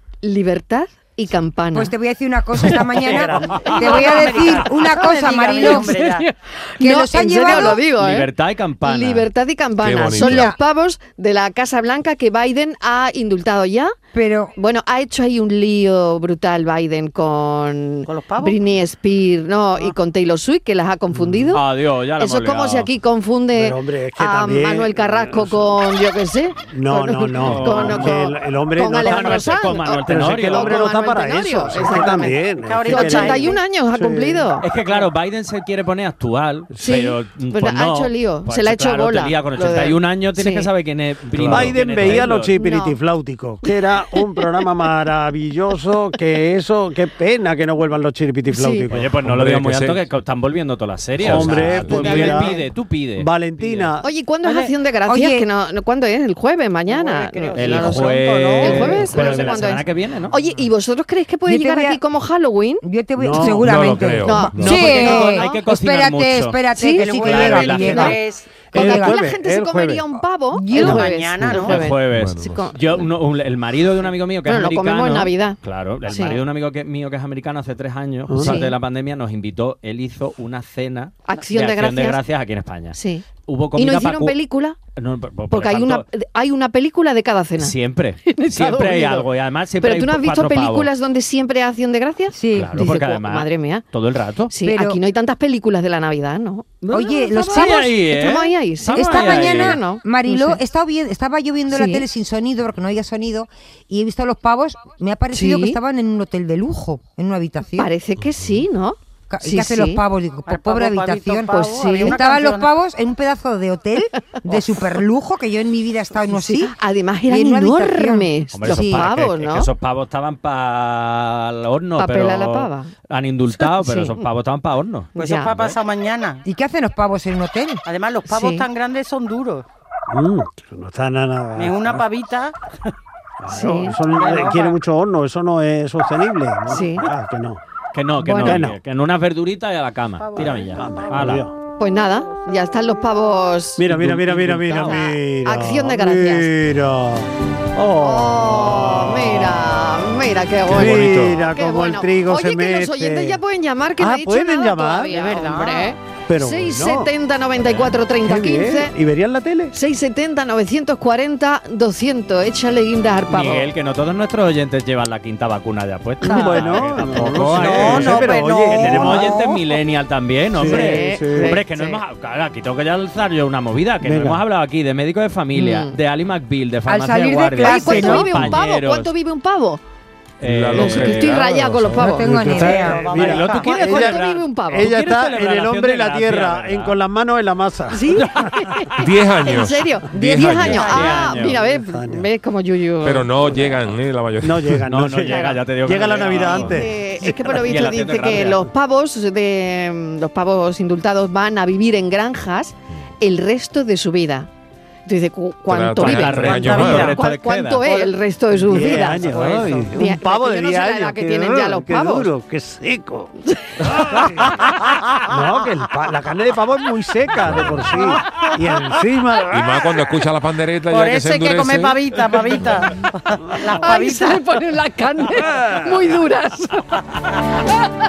Libertad y Campana. Pues te voy a decir una cosa esta mañana. te voy a Americano. decir una Ah, No me cosa, diga, Marilo. hombre, ya. que no, los han en serio llevado- lo digo, ¿eh? Libertad y campana. Libertad y Qué campana. bonito. Son los pavos de la Casa Blanca que Biden ha indultado ya. Pero Bueno, ha hecho ahí un lío brutal Biden con, ¿Con los pavos? Britney Spears no, Ah. y con Taylor Swift, que las ha confundido. Adiós, Mm, ya la Eso es hemos como liado. Mm. si aquí confunde Pero, hombre, es que a también- Manuel Carrasco con, yo qué sé. No, con- no, no. Con, Es que con- el- el hombre con no está- Alejandro Manuel- Sanz. con Manuel O- Pero si es que el Tenorio. hombre no está Manuel para eso. Tenorio, si es que exactamente. también. Que ahora es que- 81 años ha Sí. cumplido. Es que claro, Biden se quiere poner actual, Sí, pero, mm, pero pues ha no. hecho lío, Pues, se le ha hecho claro, bola. te lía con Lo de- 81 años tienes Sí. que saber quién es Britney, quién Biden es veía Taylor. los chipiritifláuticos, que era un programa maravilloso, que eso, qué pena que no vuelvan los chiripitifláuticos. Oye, pues no lo Hombre, digo que muy se- alto que co- están volviendo todas las series. Hombre, o sea, tú pues pide, mira. pide, tú pide. Valentina, Oye, ¿y ¿cuándo es Oye, Acción de Gracias? oye. Que no, no, ¿Cuándo es? ¿El jueves? ¿Mañana? El jueves, creo. El No lo sé. jueves. ¿El jueves? Pero no sé de la cuándo semana es. que viene, ¿no? Oye, ¿y vosotros creéis que puede Yo te llegar voy a- aquí como Halloween? yo te voy No, no lo seguramente. creo. No, sí. porque hay que co- hay que cocinar espérate, mucho. espérate, Sí, que sí que claro, llega, y la que gente- llega. Claro. Cuando El aquí la jueves, gente se el comería jueves. un pavo, Yo- el No, jueves, mañana, el ¿no? jueves. El jueves. Bueno, Sí, no con- Yo, uno- un- el marido de un amigo mío que Bueno, es lo comemos americano. en Navidad. Claro, el Sí. marido de un amigo que- mío que es americano hace tres años, Ah. justo antes Sí. de la pandemia, nos invitó, él hizo una cena Acción de Acción Gracias. aquí en España. Sí. Hubo Y no comida pa' hicieron cu- película No, por- por- por porque hay tanto, una, hay una película de cada cena. Siempre, Estados siempre hay Unidos. algo y además siempre Pero tú no hay has visto cuatro pavos. películas donde siempre hay acción de gracias? Sí. Claro, Dice, porque "Guau, además madre mía. todo el rato. Sí, Pero- aquí no hay tantas películas de la Navidad, ¿no? Oye, los estamos chavos- ahí, ¿eh? estamos ahí, ahí, sí. Estamos Esta ahí, ¿eh? ahí. mañana, No, Mariló, no sé. estaba, vi- estaba yo viendo la Sí. tele sin sonido, porque no había sonido, y he visto a los pavos, me ha parecido Sí. que estaban en un hotel de lujo, en una habitación. Parece que sí, ¿no? Ca- ¿y Sí, ¿Qué hacen sí. los pavos? Digo, po- Al pobre pavo, pavito, habitación. pavo, Pues sí. había una Estaban los canción. pavos en un pedazo de hotel de superlujo que yo en mi vida he estado en uno así. Además y eran en una habitación. enormes Hombre, los esos sí. pavos, que- pavos, que, ¿no? esos pavos estaban para el horno, Pa' pero pelar la pava. han indultado, pero Sí. esos pavos estaban para horno. Pues Ya. eso va a pasar mañana. ¿Y qué hacen los pavos en un hotel? Además, los pavos Sí. tan grandes son duros. Mm, no está nada. Es una pavita. Claro, Sí. Eso no- Claro, requiere va. mucho horno, eso no es sostenible. ¿no? Sí. Ah, que no. Que no, que Bueno. no, que- que en unas verduritas y a la cama. Tírame ya. Ala. Pues nada, ya están los pavos. Mira, mira, mira, mira, mira, Indultado. mira. Acción de gracias. Mira. Oh, Oh, mira, mira qué Qué bueno. bonito. Mira Qué cómo bueno. el trigo Oye, se que mete. los oyentes ya pueden llamar, que no Ah, he dicho ¿pueden nada llamar? todavía, De verdad. hombre. Pero 670 94 30 Qué bien. 15 ¿Y verían la tele? 670 940 200 échale guindas al pavo Miguel, que no todos nuestros oyentes llevan la quinta vacuna ya puesta. Ah, Bueno, Que tampoco no lo sé, hay- No, no, pero pero oye, Que tenemos no. oyentes millennial también, hombre. Sí, sí. hombre, que no Sí. hemos. Claro, aquí tengo que alzar yo una movida, que no Venga. hemos hablado aquí de médicos de familia, Mm. de Ali McBeal, de farmacia salir de guardia. clase, Oye, ¿cuánto ¿no? vive un pavo? ¿Cuánto vive un pavo? La No sé, que estoy Eh, rayado con los No pavos. tengo ni Tú estás- idea. Vamos, Mira, Mariló, tú quieres ¿Cuánto celebrar- vive un pavo? tú quieres Ella está en celebración el hombre y la gracia, tierra, ¿verdad? en- con las manos en la masa. ¿Sí? 10 años. Ah, ¿En serio? Diez 10 años. Ah, Diez años. mira, ves, Diez años. ves como Yuyu. Pero no llegan, ¿eh? La mayoría. No llega, No, no, no llega, ya te digo que Llega no la llega, Navidad vamos. antes. Eh, es que por lo Y visto la acción de dice que gracias. los pavos de mm, los pavos indultados van a vivir en granjas el resto de su vida. Entonces, cu- ¿cuánto tres- vive? tres ¿Cuánto años vive? más, ¿Cuán- ¿no? ¿Cuánto, Por- es el resto de su Diez vida? años, Pues, ay, Diez- un pavo es que de yo no 10 sé la edad años. que qué tienen duro, ya los qué pavos. duro, qué seco. Ay. no, que el pa- la carne de pavo es muy seca de por sí. Y Y más encima. ah, cuando escucha la pandereta Por ya que eso se hay que comer endurece. pavita, pavita. Las Ahí se pavitas. le ponen las carnes muy duras.